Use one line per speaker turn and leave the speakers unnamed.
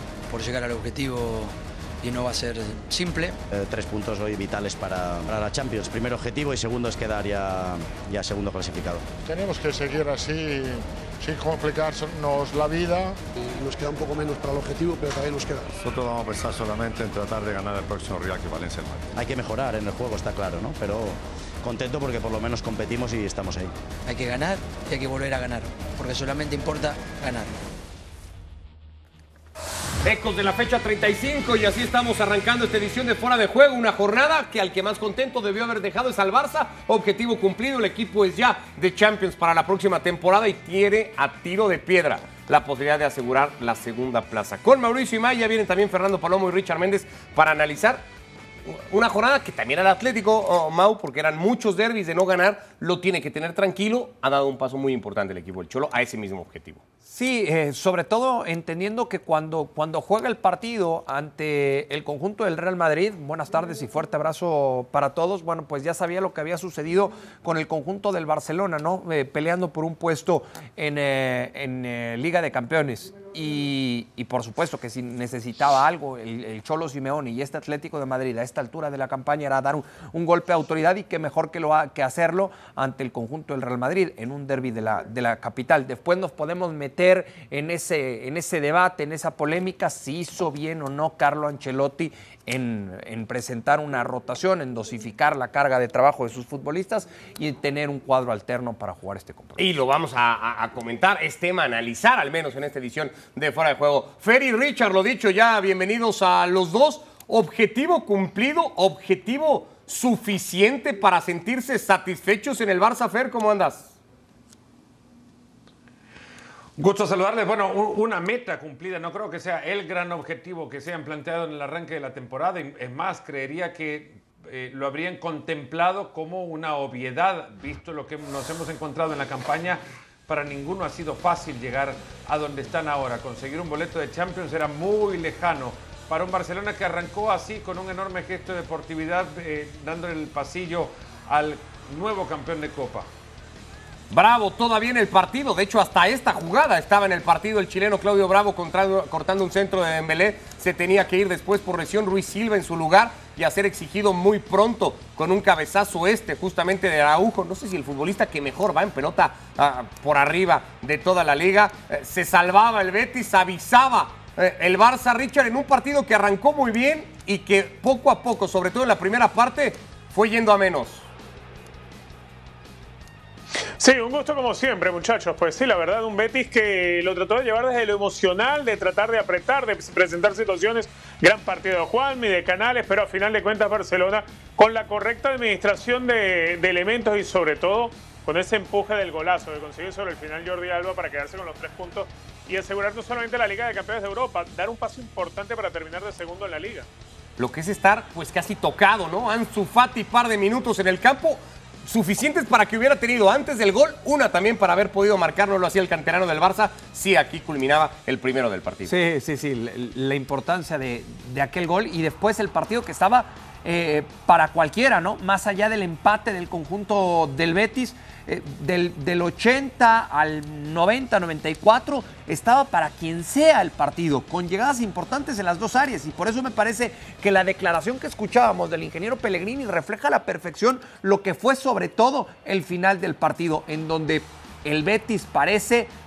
por llegar al objetivo y no va a ser simple.
Eh, tres puntos hoy vitales para, para, la Champions. Primer objetivo y segundo es quedar ya, ya segundo clasificado.
Tenemos que seguir así, sin complicarnos la vida.
Nos queda un poco menos para el objetivo, pero también nos queda.
Nosotros vamos a pensar solamente en tratar de ganar el próximo Real que Valencia el Madrid.
Hay que mejorar en el juego, está claro, ¿no? Pero contento porque por lo menos competimos y estamos ahí.
Hay que ganar y hay que volver a ganar, porque solamente importa ganar.
Ecos de la fecha 35 y así estamos arrancando esta edición de Fuera de Juego, una jornada que al que más contento debió haber dejado es al Barça, objetivo cumplido, el equipo es ya de Champions para la próxima temporada y tiene a tiro de piedra la posibilidad de asegurar la segunda plaza. Con Mauricio y Maya vienen también Fernando Palomo y Richard Méndez para analizar una jornada que también al Atlético, oh, Mau, porque eran muchos derbis de no ganar, lo tiene que tener tranquilo. Ha dado un paso muy importante el equipo del Cholo a ese mismo objetivo.
Sí, eh, sobre todo entendiendo que cuando, cuando juega el partido ante el conjunto del Real Madrid, buenas tardes y fuerte abrazo para todos, bueno, pues ya sabía lo que había sucedido con el conjunto del Barcelona, ¿no? Eh, peleando por un puesto en, eh, en Liga de Campeones. Y, y, por supuesto que si necesitaba algo el, el, Cholo Simeone y este Atlético de Madrid a esta altura de la campaña era dar un, un golpe de autoridad y que mejor que, lo ha, que hacerlo ante el conjunto del Real Madrid en un derby de la, de la capital. Después nos podemos meter en ese, en ese debate, en esa polémica, si hizo bien o no Carlo Ancelotti en, en, presentar una rotación, en dosificar la carga de trabajo de sus futbolistas y en tener un cuadro alterno para jugar este compromiso.
Y lo vamos a, a, a comentar, es tema analizar, al menos en esta edición de Fuera de Juego. Fer y Richard, lo dicho ya, bienvenidos a los dos. Objetivo cumplido, objetivo suficiente para sentirse satisfechos en el Barça, Fer, ¿cómo andas?
Gusto saludarles. Bueno, una meta cumplida. No creo que sea el gran objetivo que se han planteado en el arranque de la temporada. Es más, creería que eh, lo habrían contemplado como una obviedad, visto lo que nos hemos encontrado en la campaña. Para ninguno ha sido fácil llegar a donde están ahora. Conseguir un boleto de Champions era muy lejano para un Barcelona que arrancó así con un enorme gesto de deportividad, eh, dándole el pasillo al nuevo campeón de Copa.
Bravo, todavía en el partido. De hecho, hasta esta jugada estaba en el partido el chileno Claudio Bravo cortando un centro de Dembélé. Se tenía que ir después por lesión Ruiz Silva en su lugar y a ser exigido muy pronto con un cabezazo este justamente de Araujo. No sé si el futbolista que mejor va en pelota uh, por arriba de toda la liga. Eh, se salvaba el Betis, avisaba eh, el Barça Richard en un partido que arrancó muy bien y que poco a poco, sobre todo en la primera parte, fue yendo a menos.
Sí, un gusto como siempre, muchachos. Pues sí, la verdad, un Betis que lo trató de llevar desde lo emocional, de tratar de apretar, de presentar situaciones. Gran partido de Juanmi, de Canales, pero a final de cuentas Barcelona con la correcta administración de, elementos y sobre todo con ese empuje del golazo que consiguió sobre el final Jordi Alba para quedarse con los tres puntos y asegurar no solamente la Liga de Campeones de Europa, dar un paso importante para terminar de segundo en la Liga.
Lo que es estar pues casi tocado, ¿no? Ansu Fati, par de minutos en el campo, suficientes para que hubiera tenido antes del gol, una también para haber podido marcarlo, lo hacía el canterano del Barça, sí, aquí culminaba el primero del partido.
Sí, sí, sí, la, importancia de, de, aquel gol y después el partido que estaba eh, para cualquiera, ¿no? Más allá del empate del conjunto del Betis, eh, del, del, 80 al 90, 94, estaba para quien sea el partido, con llegadas importantes en las dos áreas. Y por eso me parece que la declaración que escuchábamos del ingeniero Pellegrini refleja a la perfección lo que fue sobre todo el final del partido, en donde el Betis parece